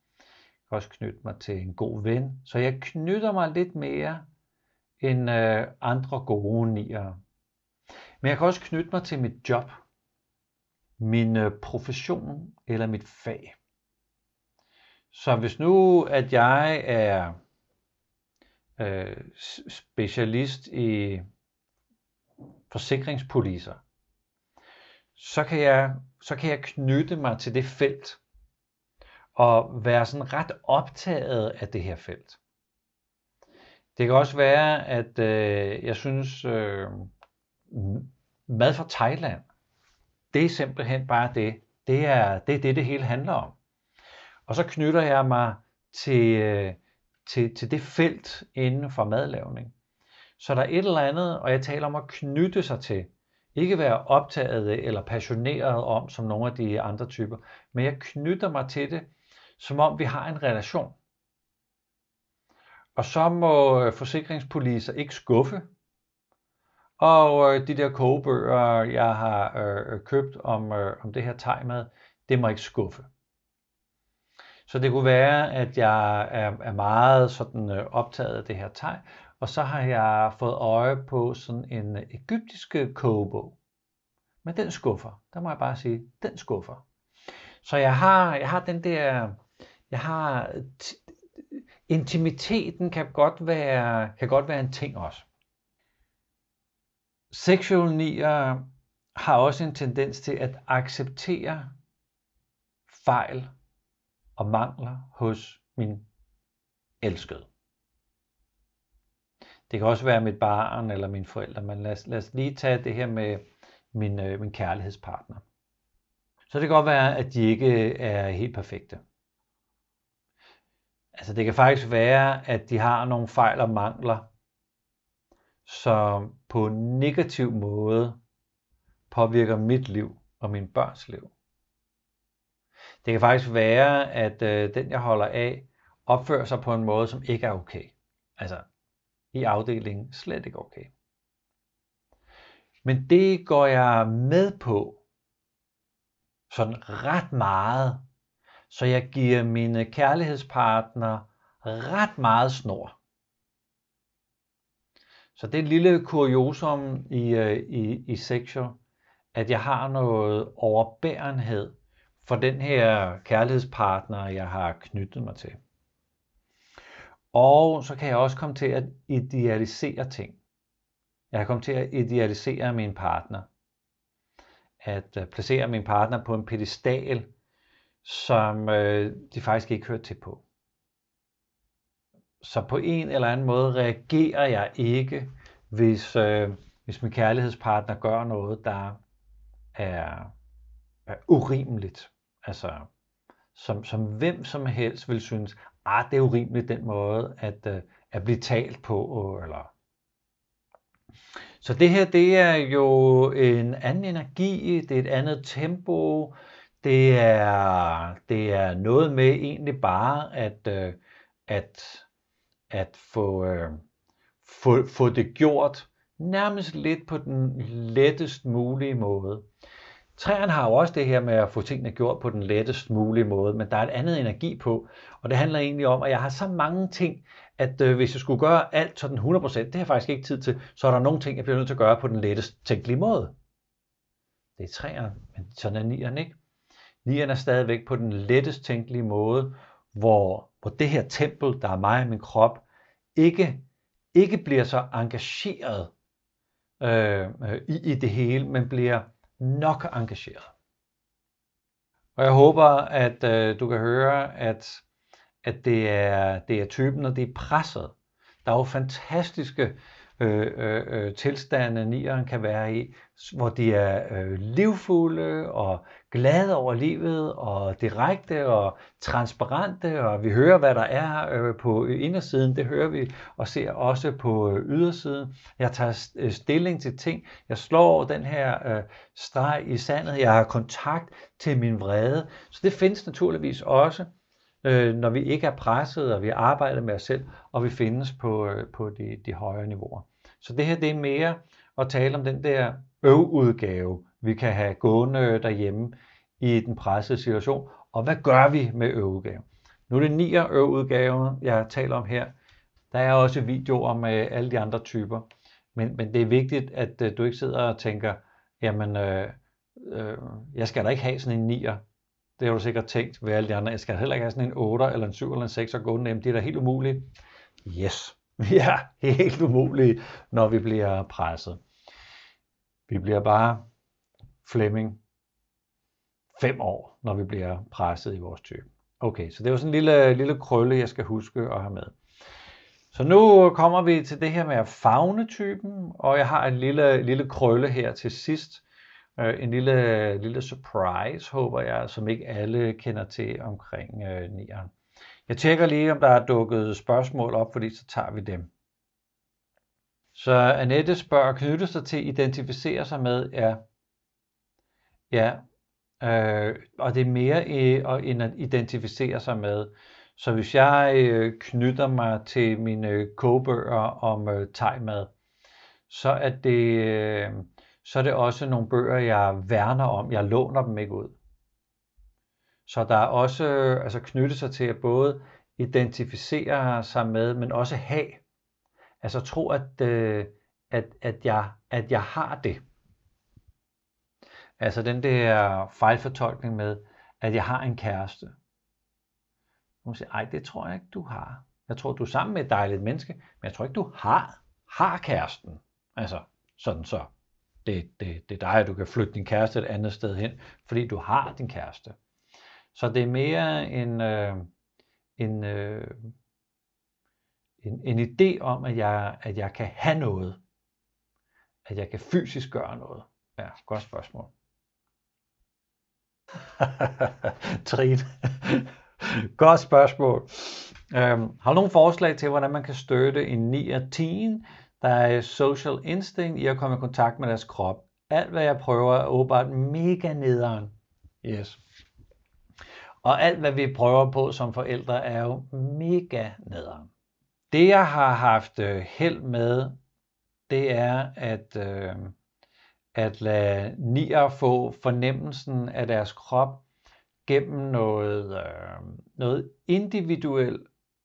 Jeg kan også knytte mig til en god ven. Så jeg knytter mig lidt mere end øh, andre gode nier. Men jeg kan også knytte mig til mit job min øh, profession eller mit fag. Så hvis nu, at jeg er øh, specialist i forsikringspoliser, så kan, jeg, så kan jeg knytte mig til det felt og være sådan ret optaget af det her felt. Det kan også være, at øh, jeg synes, øh, mad fra Thailand det er simpelthen bare det. Det er det, er det, det hele handler om. Og så knytter jeg mig til, øh, til, til det felt inden for madlavning. Så der er et eller andet, og jeg taler om at knytte sig til. Ikke være optaget eller passioneret om, som nogle af de andre typer, men jeg knytter mig til det, som om vi har en relation. Og så må øh, forsikringspoliser ikke skuffe. Og øh, de der kogebøger, jeg har øh, øh købt om, øh, om det her tegmad, det må ikke skuffe. Så det kunne være, at jeg er, er meget sådan øh, optaget af det her teg, og så har jeg fået øje på sådan en øh, egyptisk kogebog. Men den skuffer. Der må jeg bare sige, den skuffer. Så jeg har, jeg har den der, jeg har, intimiteten kan godt være, kan godt være en ting også. Sexual nier har også en tendens til at acceptere fejl og mangler hos min elskede. Det kan også være mit barn eller mine forældre, men lad os, lad os lige tage det her med min, øh, min kærlighedspartner. Så det kan godt være, at de ikke øh, er helt perfekte. Altså det kan faktisk være, at de har nogle fejl og mangler, som på en negativ måde påvirker mit liv og min børns liv. Det kan faktisk være, at øh, den jeg holder af opfører sig på en måde, som ikke er okay. Altså i afdelingen slet ikke okay. Men det går jeg med på sådan ret meget, så jeg giver mine kærlighedspartner ret meget snor. Så det er et lille kuriosum i, øh, i, i sexual, at jeg har noget overbærenhed for den her kærlighedspartner, jeg har knyttet mig til. Og så kan jeg også komme til at idealisere ting. Jeg kan komme til at idealisere min partner. At øh, placere min partner på en pedestal, som øh, de faktisk ikke hører til på. Så på en eller anden måde reagerer jeg ikke, hvis, øh, hvis min kærlighedspartner gør noget, der er, er urimeligt. Altså, som, som hvem som helst vil synes, ah, det er urimeligt den måde at, øh, at blive talt på. Eller... Så det her, det er jo en anden energi, det er et andet tempo, det er, det er noget med egentlig bare at, øh, at, at få, øh, få, få det gjort nærmest lidt på den lettest mulige måde. Træerne har jo også det her med at få tingene gjort på den lettest mulige måde, men der er et andet energi på, og det handler egentlig om, at jeg har så mange ting, at øh, hvis jeg skulle gøre alt sådan 100%, det har jeg faktisk ikke tid til, så er der nogle ting, jeg bliver nødt til at gøre på den lettest tænkelige måde. Det er træerne, men sådan er nieren ikke. Nieren er stadigvæk på den lettest tænkelige måde, hvor, hvor det her tempel, der er mig og min krop, ikke, ikke bliver så engageret øh, i, i det hele, men bliver nok engageret. Og jeg håber, at øh, du kan høre, at, at det, er, det er typen, og det er presset. Der er jo fantastiske Øh, øh, øh, tilstande, nieren kan være i, hvor de er øh, livfulde og glade over livet og direkte og transparente, og vi hører, hvad der er øh, på indersiden, det hører vi og ser også på øh, ydersiden. Jeg tager øh, stilling til ting, jeg slår den her øh, streg i sandet, jeg har kontakt til min vrede, så det findes naturligvis også øh, når vi ikke er presset, og vi arbejder med os selv, og vi findes på, øh, på de, de højere niveauer. Så det her det er mere at tale om den der øvudgave, vi kan have gående derhjemme i den pressede situation. Og hvad gør vi med øvudgaven? Nu er det 9 øvudgaver, jeg taler om her. Der er også videoer med alle de andre typer. Men, men det er vigtigt, at øh, du ikke sidder og tænker, jamen, øh, øh, jeg skal da ikke have sådan en nier det har du sikkert tænkt ved alle de andre. Jeg skal heller ikke have sådan en 8 eller en 7 eller en 6 og gå Jamen, det er da helt umuligt. Yes, vi er helt umulige, når vi bliver presset. Vi bliver bare Flemming fem år, når vi bliver presset i vores type. Okay, så det var sådan en lille, lille krølle, jeg skal huske at have med. Så nu kommer vi til det her med at fagne typen, og jeg har en lille, lille krølle her til sidst. Øh, en lille, lille surprise, håber jeg, som ikke alle kender til omkring øh, nieren. Jeg tjekker lige, om der er dukket spørgsmål op, fordi så tager vi dem. Så Annette spørger, knytter sig til identificerer identificere sig med, ja, ja, øh, og det er mere øh, end at identificere sig med. Så hvis jeg øh, knytter mig til mine øh, kogebøger om øh, tegmad, så er det, øh, så er det også nogle bøger, jeg værner om. Jeg låner dem ikke ud. Så der er også altså knyttet sig til at både identificere sig med, men også have. Altså tro, at, øh, at, at, jeg, at jeg har det. Altså den der fejlfortolkning med, at jeg har en kæreste. Hun siger, ej, det tror jeg ikke, du har. Jeg tror, du er sammen med et dejligt menneske, men jeg tror ikke, du har, har kæresten. Altså, sådan så. Det, det, det er dig, at du kan flytte din kæreste et andet sted hen, fordi du har din kæreste. Så det er mere en, øh, en, øh, en, en idé om, at jeg, at jeg kan have noget. At jeg kan fysisk gøre noget. Ja, godt spørgsmål. Trine. Godt spørgsmål. Øhm, har du nogle forslag til, hvordan man kan støtte en 9 af 10, der er social instinct i at komme i kontakt med deres krop? Alt, hvad jeg prøver, er åbenbart mega nederen. Yes. Og alt, hvad vi prøver på som forældre, er jo mega nederen. Det, jeg har haft øh, held med, det er at, øh, at lade nier få fornemmelsen af deres krop gennem noget, øh, noget individuel